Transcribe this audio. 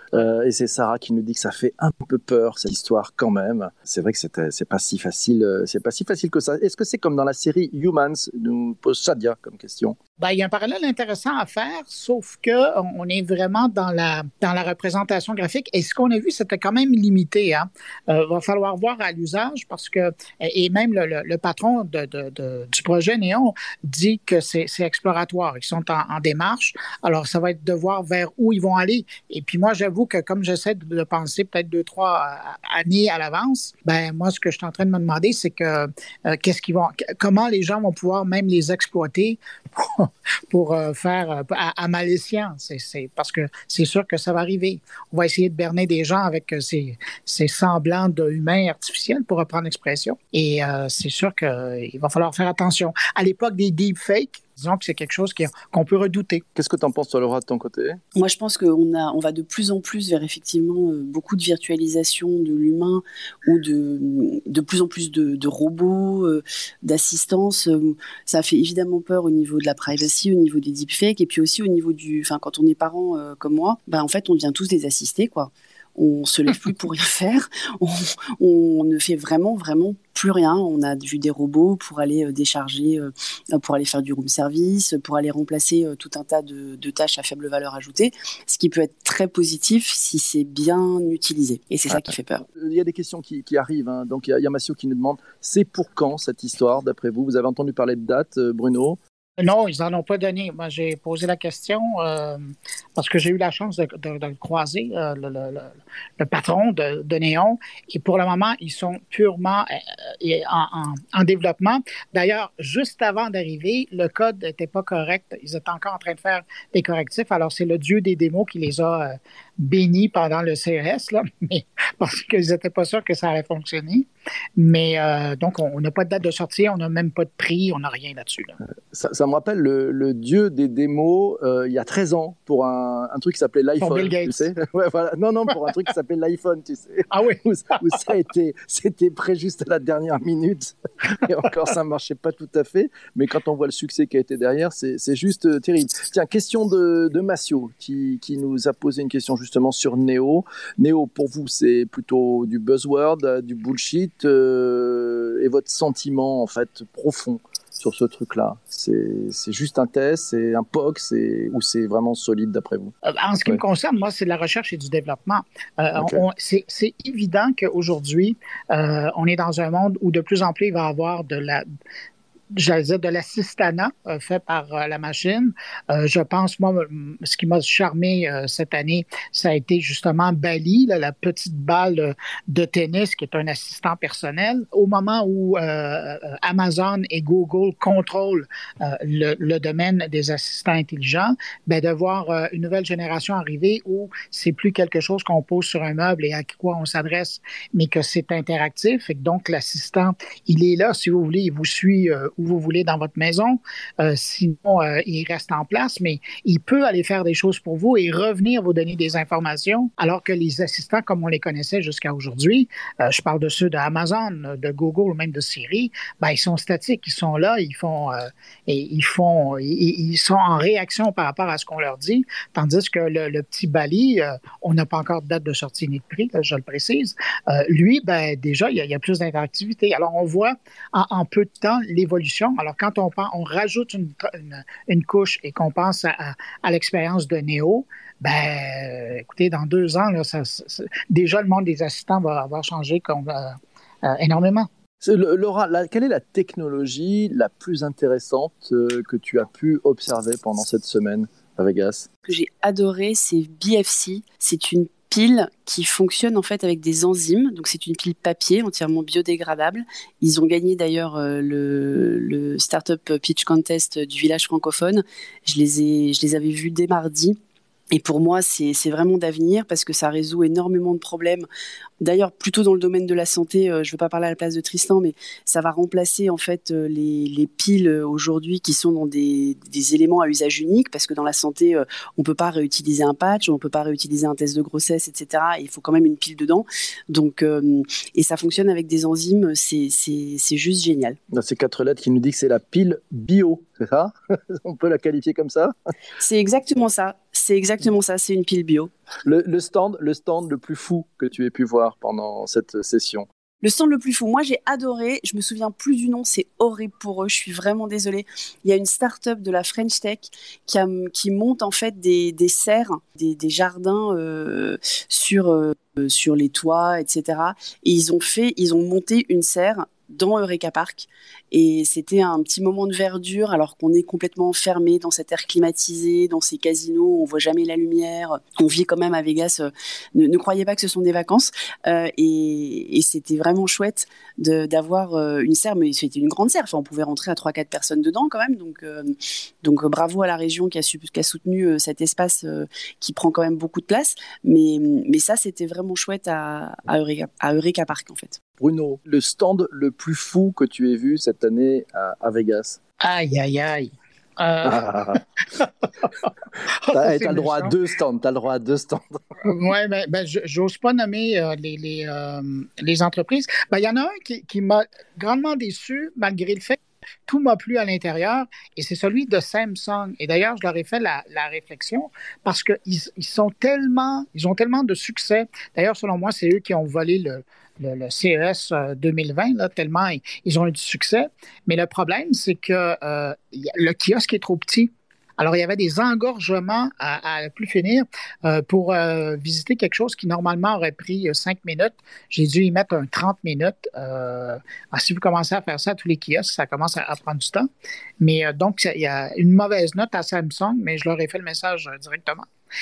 Euh, et c'est Sarah qui nous dit que ça fait un peu peur cette histoire quand même. C'est vrai que c'est pas si facile, euh, c'est pas si facile que ça. Est-ce que c'est comme dans la série Humans Nous pose Shadia comme question? Ben, il y a un parallèle intéressant à faire, sauf que on est vraiment dans la dans la représentation graphique. Et ce qu'on a vu, c'était quand même limité. Hein. Euh, va falloir voir à l'usage parce que et même le, patron du projet Néon dit que c'est exploratoire. Ils sont en, en, démarche. Alors ça va être de voir vers où ils vont aller. Et puis moi, j'avoue que comme j'essaie de, penser peut-être deux trois euh, années à l'avance, ben moi, ce que je suis en train de me demander, c'est que euh, qu'est-ce qu'ils vont, comment les gens vont pouvoir même les exploiter pour euh, faire à, à C'est parce que c'est sûr que ça va arriver. On va essayer de berner des gens avec ces, ces semblants d'humains artificiels, pour reprendre l'expression. Et c'est sûr qu'il va falloir faire attention. À l'époque des deepfakes, Disons que c'est quelque chose qu'on peut redouter. Qu'est-ce que tu en penses, toi, Laura, de ton côté? Moi, je pense qu'on on va de plus en plus vers effectivement euh, beaucoup de virtualisation de l'humain ou de, de plus en plus de, robots, euh, d'assistance. Euh, ça fait évidemment peur au niveau de la privacy, au niveau des deepfakes et puis aussi au niveau du. Enfin, quand on est parent comme moi, bah, en fait, on devient tous des assistés, quoi on se lève plus pour rien faire, on, ne fait vraiment vraiment plus rien. On a vu des robots pour aller euh, décharger, euh, pour aller faire du room service, pour aller remplacer euh, tout un tas de, tâches à faible valeur ajoutée, ce qui peut être très positif si c'est bien utilisé. Et c'est ça qui fait peur. Il y a des questions qui, arrivent. Hein. Donc il y, a, Massio qui nous demande, c'est pour quand cette histoire d'après vous? Vous avez entendu parler de date, Bruno? Non, ils n'en ont pas donné. Moi, j'ai posé la question euh, parce que j'ai eu la chance de, de, croiser euh, le, le, le, patron de, de, Néon. Et pour le moment, ils sont purement euh, en, en, développement. D'ailleurs, juste avant d'arriver, le code n'était pas correct. Ils étaient encore en train de faire des correctifs. Alors, c'est le dieu des démos qui les a béni pendant le CES, là, mais parce qu'ils n'étaient pas sûrs que ça allait fonctionner. Mais euh, donc, on n'a pas de date de sortie, on n'a même pas de prix, on n'a rien là-dessus. Ça, ça, me rappelle le, dieu des démos euh, il y a 13 ans pour un, un truc qui s'appelait l'iPhone. Tu sais ouais, voilà. Non, non, pour un truc qui s'appelait l'iPhone, tu sais. Ah oui. Où, où ça a été, c'était prêt juste à la dernière minute. Et encore, ça ne marchait pas tout à fait. Mais quand on voit le succès qui a été derrière, c'est juste euh, terrible. Tiens, question de, de Massio qui, qui, nous a posé une question justement sur Neo. Neo, pour vous, c'est plutôt du buzzword, du bullshit euh, et votre sentiment en fait profond sur ce truc-là C'est juste un test, c'est un POC, ou c'est vraiment solide d'après vous? Euh, En ce qui me concerne, moi, c'est de la recherche et du développement. Euh, c'est évident qu'aujourd'hui, on est dans un monde où de plus en plus il va y avoir de la, j'allais dire, de l'assistanat euh, fait par euh, la machine. Euh, je pense, moi, ce qui m'a charmé cette année, ça a été justement Bali, la petite balle de tennis qui est un assistant personnel. Au moment où Amazon et Google contrôlent le, le, domaine des assistants intelligents, ben, de voir une nouvelle génération arriver où c'est plus quelque chose qu'on pose sur un meuble et à quoi on s'adresse, mais que c'est interactif et donc l'assistant, il est là, si vous voulez, il vous suit où vous voulez dans votre maison. Euh, sinon, euh, il reste en place, mais il peut aller faire des choses pour vous et revenir vous donner des informations, alors que les assistants, comme on les connaissait jusqu'à aujourd'hui, euh, je parle de ceux d'Amazon, de Google ou même de Siri, ben, ils sont statiques, ils sont là, ils font, et ils font, ils, sont en réaction par rapport à ce qu'on leur dit, tandis que le, petit Bali, on n'a pas encore de date de sortie ni de prix, je le précise. lui, ben déjà, il y a, plus d'interactivité. Alors, on voit en, en peu de temps l'évolution alors, quand on, on rajoute une, couche et qu'on pense à, l'expérience de Néo, ben, écoutez, dans deux ans, déjà, le monde des assistants va avoir changé comme, euh, euh, énormément. Laura, quelle est la technologie la plus intéressante euh, que tu as pu observer pendant cette semaine à Vegas? Ce que j'ai adoré, c'est BFC. C'est une qui fonctionne en fait avec des enzymes. Donc c'est une pile papier entièrement biodégradable. Ils ont gagné d'ailleurs euh, le, le Startup Pitch Contest du village francophone. Je les, ai, je les avais vus dès mardi. Et pour moi, c'est vraiment d'avenir parce que ça résout énormément de problèmes. D'ailleurs, plutôt dans le domaine de la santé, euh, je ne veux pas parler à la place de Tristan, mais ça va remplacer en fait euh, les, les piles euh, aujourd'hui qui sont dans des, des, éléments à usage unique parce que dans la santé, on ne peut pas réutiliser un patch, on ne peut pas réutiliser un test de grossesse, etc. il faut quand même une pile dedans. Donc, et ça fonctionne avec des enzymes, c'est juste génial. Dans ces quatre lettres qui nous dit que c'est la pile bio, c'est ça? On peut la qualifier comme ça? C'est exactement ça. C'est exactement ça, c'est une pile bio. Le, stand, le stand le plus fou que tu aies pu voir pendant cette session le stand le plus fou, moi j'ai adoré, je me souviens plus du nom, c'est horrible pour eux, je suis vraiment désolée. Il y a une start-up de la French Tech qui, qui monte en fait des, des serres, des, jardins euh, sur, euh, sur les toits, etc. Et ils ont fait, ils ont monté une serre dans Eureka Park. Et c'était un petit moment de verdure alors qu'on est complètement fermé dans cet air climatisé, dans ces casinos, on voit jamais la lumière. On vit quand même à Vegas. Euh, ne, croyez pas que ce sont des vacances. Euh, et, c'était vraiment chouette d'avoir euh, une serre, mais c'était une grande serre. Enfin, on pouvait rentrer à 3-4 personnes dedans quand même. Donc, bravo à la région qui a, qui a soutenu cet espace qui prend quand même beaucoup de place. Mais, ça, c'était vraiment chouette à Eureka Park en fait. Bruno, le stand le plus fou que tu aies vu cette année à, Vegas Aïe, aïe, aïe. Euh... Ah. t'as le droit à deux stands. T'as le droit à deux stands. ouais, ben, ben j'ose pas nommer euh, les, les, euh, les, entreprises. Ben, il y en a un qui, qui m'a grandement déçu malgré le fait tout m'a plu à l'intérieur et c'est celui de Samsung. Et d'ailleurs, je leur ai fait la, réflexion parce qu'ils ils sont tellement, ils ont tellement de succès. D'ailleurs, selon moi, c'est eux qui ont volé le, le, CES 2020, là, tellement ils, ont eu du succès. Mais le problème, c'est que euh, le kiosque est trop petit. Alors, il y avait des engorgements à, à plus finir euh, pour euh, visiter quelque chose qui normalement aurait pris euh, cinq minutes. J'ai dû y mettre un 30 minutes. Euh, si vous commencez à faire ça à tous les kiosques, ça commence à, prendre du temps. Mais donc, il y a une mauvaise note à Samsung, mais je leur ai fait le message directement.